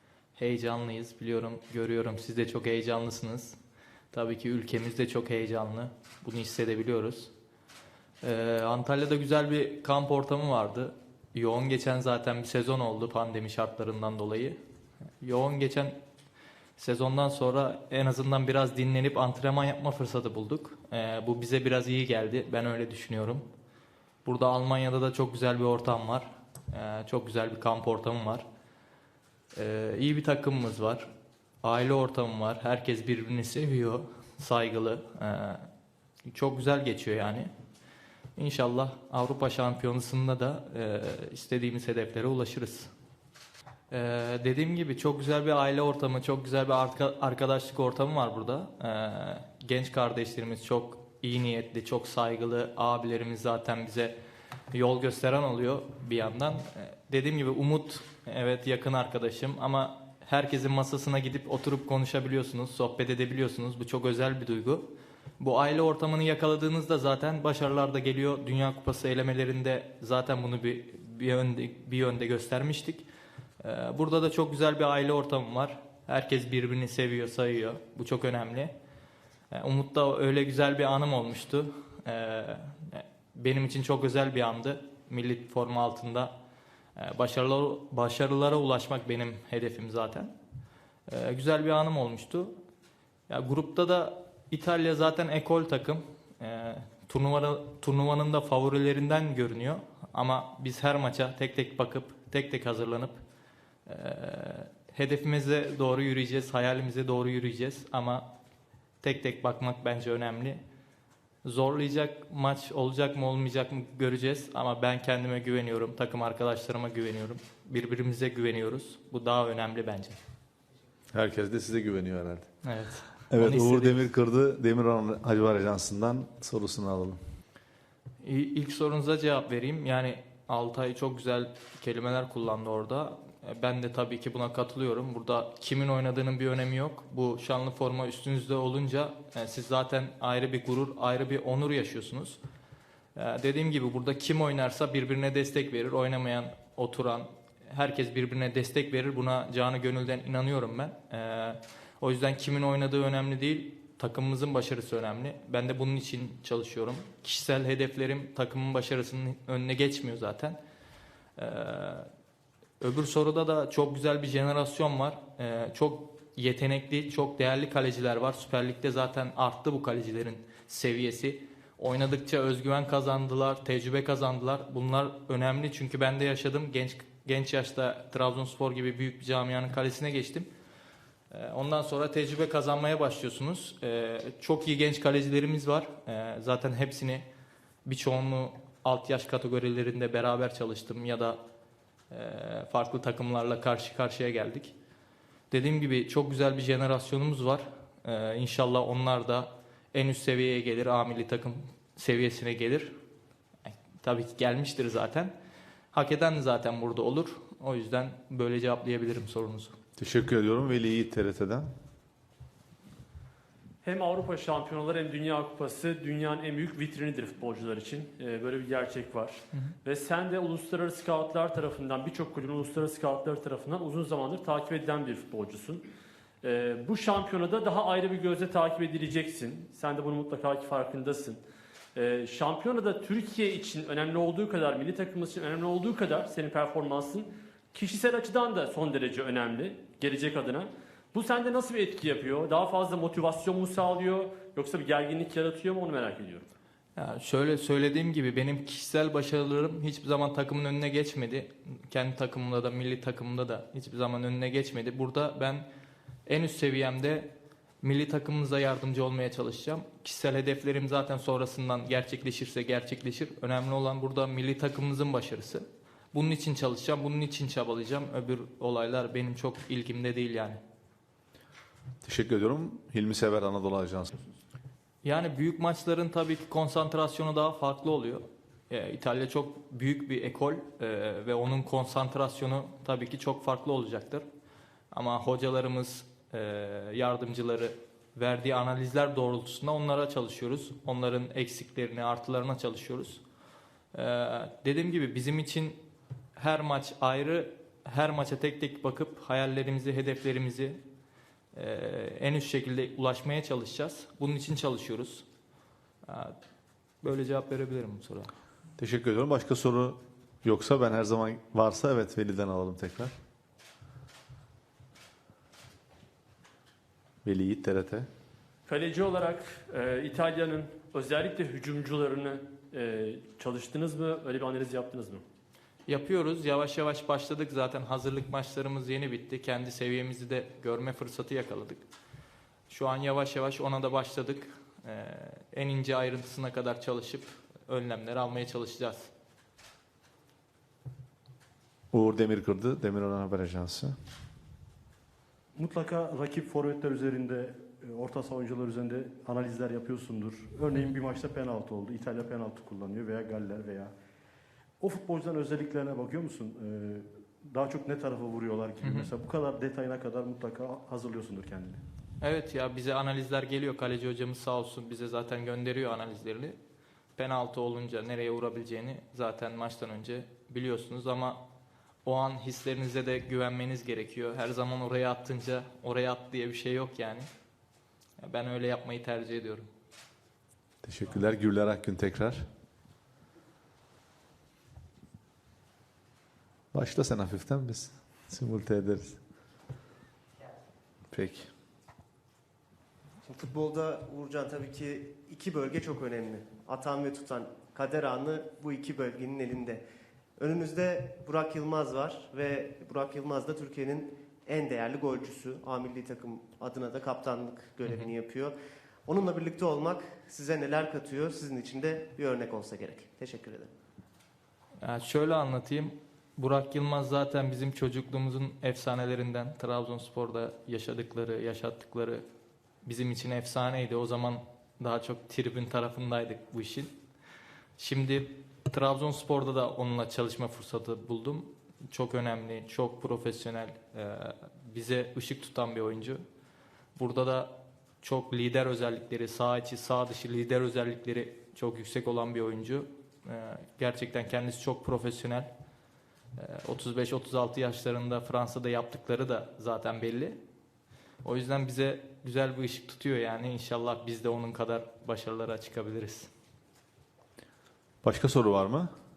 Heyecanlıyız biliyorum, görüyorum siz de çok heyecanlısınız. Tabii ki ülkemiz de çok heyecanlı. Bunu hissedebiliyoruz. Ee, Antalya'da güzel bir kamp ortamı vardı. Yoğun geçen zaten bir sezon oldu pandemi şartlarından dolayı. Yoğun geçen sezondan sonra en azından biraz dinlenip antrenman yapma fırsatı bulduk. Ee, bu bize biraz iyi geldi. Ben öyle düşünüyorum. Burada Almanya'da da çok güzel bir ortam var. Ee, çok güzel bir kamp ortamı var. Ee, iyi bir takımımız var. Aile ortamı var. Herkes birbirini seviyor. Saygılı. Ee, çok güzel geçiyor yani. İnşallah Avrupa Şampiyonası'nda da e, istediğimiz hedeflere ulaşırız. Ee, dediğim gibi çok güzel bir aile ortamı, çok güzel bir arka- arkadaşlık ortamı var burada. Ee, genç kardeşlerimiz çok iyi niyetli, çok saygılı. Abilerimiz zaten bize yol gösteren oluyor bir yandan. Ee, dediğim gibi Umut evet yakın arkadaşım ama herkesin masasına gidip oturup konuşabiliyorsunuz, sohbet edebiliyorsunuz. Bu çok özel bir duygu. Bu aile ortamını yakaladığınızda zaten başarılar da geliyor. Dünya Kupası elemelerinde zaten bunu bir bir yönde bir yönde göstermiştik. Ee, Burada da çok güzel bir aile ortamı var. Herkes birbirini seviyor, sayıyor. Bu çok önemli. Ee, Umut'ta öyle güzel bir anım olmuştu. Ee, Benim için çok özel bir andı. Milli forma altında e, başarılara, başarılara ulaşmak benim hedefim zaten. Ee, Güzel bir anım olmuştu. Ya grupta da İtalya zaten ekol takım. Ee, turnuva, turnuvanın da favorilerinden görünüyor. Ama biz her maça tek tek bakıp, tek tek hazırlanıp ee, hedefimize doğru yürüyeceğiz, hayalimize doğru yürüyeceğiz ama tek tek bakmak bence önemli. Zorlayacak maç olacak mı olmayacak mı göreceğiz ama ben kendime güveniyorum, takım arkadaşlarıma güveniyorum, birbirimize güveniyoruz. Bu daha önemli bence. Herkes de size güveniyor herhalde. Evet. Evet Onu Uğur. Demir kırdı. Demirhan Hacıvar Ajansı'ndan sorusunu alalım. İlk sorunuza cevap vereyim. Yani Altay çok güzel kelimeler kullandı orada. E, Ben de tabii ki buna katılıyorum. Burada kimin oynadığının bir önemi yok. Bu şanlı forma üstünüzde olunca e, siz zaten ayrı bir gurur, ayrı bir onur yaşıyorsunuz. E, Dediğim gibi burada kim oynarsa birbirine destek verir. Oynamayan, oturan, herkes birbirine destek verir. Buna canı gönülden inanıyorum ben. E, O yüzden kimin oynadığı önemli değil. Takımımızın başarısı önemli. Ben de bunun için çalışıyorum. Kişisel hedeflerim takımın başarısının önüne geçmiyor zaten. Öbür soruda da çok güzel bir jenerasyon var. Ee, çok yetenekli, çok değerli kaleciler var. Süper Lig'de zaten arttı bu kalecilerin seviyesi. Oynadıkça özgüven kazandılar, tecrübe kazandılar. Bunlar önemli çünkü ben de yaşadım. Genç genç yaşta Trabzonspor gibi büyük bir camianın kalesine geçtim. Ee, Ondan sonra tecrübe kazanmaya başlıyorsunuz. Ee, Çok iyi genç kalecilerimiz var. Ee, Zaten hepsini birçoğunu alt yaş kategorilerinde beraber çalıştım ya da farklı takımlarla karşı karşıya geldik. Dediğim gibi çok güzel bir jenerasyonumuz var. Ee, İnşallah onlar da en üst seviyeye gelir, A milli takım seviyesine gelir. Tabii ki gelmiştir zaten. Hak eden de zaten burada olur. O yüzden böyle cevaplayabilirim sorunuzu. Teşekkür ediyorum Veli Yiğit TRT'den. Hem Avrupa Şampiyonaları hem Dünya Kupası dünyanın en büyük vitrinidir futbolcular için. Ee, böyle bir gerçek var. Ve sen de uluslararası scoutlar tarafından, birçok kulübün uluslararası scoutlar tarafından uzun zamandır takip edilen bir futbolcusun. Ee, bu şampiyonada daha ayrı bir gözle takip edileceksin. Sen de bunun mutlaka ki farkındasın. Ee, şampiyonada Türkiye için önemli olduğu kadar, milli takımımız için önemli olduğu kadar senin performansın kişisel açıdan da son derece önemli gelecek adına. Bu sende nasıl bir etki yapıyor? Daha fazla motivasyon mu sağlıyor? Yoksa bir gerginlik yaratıyor mu onu merak ediyorum. Ya şöyle söylediğim gibi benim kişisel başarılarım hiçbir zaman takımın önüne geçmedi. Kendi takımımda da milli takımımda da hiçbir zaman önüne geçmedi. Burada ben en üst seviyemde milli takımımıza yardımcı olmaya çalışacağım. Kişisel hedeflerim zaten sonrasından gerçekleşirse gerçekleşir. Önemli olan burada milli takımımızın başarısı. Bunun için çalışacağım, bunun için çabalayacağım. Öbür olaylar benim çok ilgimde değil yani. Teşekkür ediyorum. Hilmi Sever Anadolu Ajansı. Yani büyük maçların tabii ki konsantrasyonu daha farklı oluyor. Ee, İtalya çok büyük bir ekol e, ve onun konsantrasyonu tabii ki çok farklı olacaktır. Ama hocalarımız, e, yardımcıları verdiği analizler doğrultusunda onlara çalışıyoruz. Onların eksiklerini, artılarına çalışıyoruz. Ee, dediğim gibi bizim için her maç ayrı, her maça tek tek bakıp hayallerimizi, hedeflerimizi e, en üst şekilde ulaşmaya çalışacağız. Bunun için çalışıyoruz. Ee, Böyle cevap verebilirim bu soruya. Teşekkür ediyorum. Başka soru yoksa ben her zaman varsa evet Veli'den alalım tekrar. Veli Yiğit TRT. Kaleci olarak e, İtalya'nın özellikle hücumcularını e, çalıştınız mı? Öyle bir analiz yaptınız mı? Yapıyoruz. Yavaş yavaş başladık. Zaten hazırlık maçlarımız yeni bitti. Kendi seviyemizi de görme fırsatı yakaladık. Şu an yavaş yavaş ona da başladık. Ee, en ince ayrıntısına kadar çalışıp önlemler almaya çalışacağız. Uğur Demirkırdı, Demirören Haber Ajansı. Mutlaka rakip forvetler üzerinde, e, orta saha oyuncular üzerinde analizler yapıyorsundur. Örneğin bir maçta penaltı oldu. İtalya penaltı kullanıyor veya Galler veya o futbolcuların özelliklerine bakıyor musun? Ee, Daha çok ne tarafa vuruyorlar gibi. Hı hı. Mesela bu kadar detayına kadar mutlaka hazırlıyorsundur kendini. Evet ya bize analizler geliyor. Kaleci hocamız sağ olsun bize zaten gönderiyor analizlerini. Penaltı olunca nereye vurabileceğini zaten maçtan önce biliyorsunuz ama o an hislerinize de güvenmeniz gerekiyor. Her zaman oraya attınca oraya at diye bir şey yok yani. Ben öyle yapmayı tercih ediyorum. Teşekkürler. Gürler Akgün tekrar. Başla sen hafiften biz simülte ederiz. Peki. Şimdi futbolda Uğurcan tabii ki iki bölge çok önemli. Atan ve tutan kader anı bu iki bölgenin elinde. Önümüzde Burak Yılmaz var ve Burak Yılmaz da Türkiye'nin en değerli golcüsü. A milli takım adına da kaptanlık görevini yapıyor. Onunla birlikte olmak size neler katıyor? Sizin için de bir örnek olsa gerek. Teşekkür ederim. Yani şöyle anlatayım. Burak Yılmaz zaten bizim çocukluğumuzun efsanelerinden. Trabzonspor'da yaşadıkları, yaşattıkları bizim için efsaneydi. O zaman daha çok tribün tarafındaydık bu işin. Şimdi Trabzonspor'da da onunla çalışma fırsatı buldum. Çok önemli, çok profesyonel, e, bize ışık tutan bir oyuncu. Burada da çok lider özellikleri, sağ içi, sağ dışı lider özellikleri çok yüksek olan bir oyuncu. E, Gerçekten kendisi çok profesyonel. Ee, 35-36 yaşlarında Fransa'da yaptıkları da zaten belli. O yüzden bize güzel bir ışık tutuyor yani inşallah biz de onun kadar başarılara çıkabiliriz. Başka soru var mı?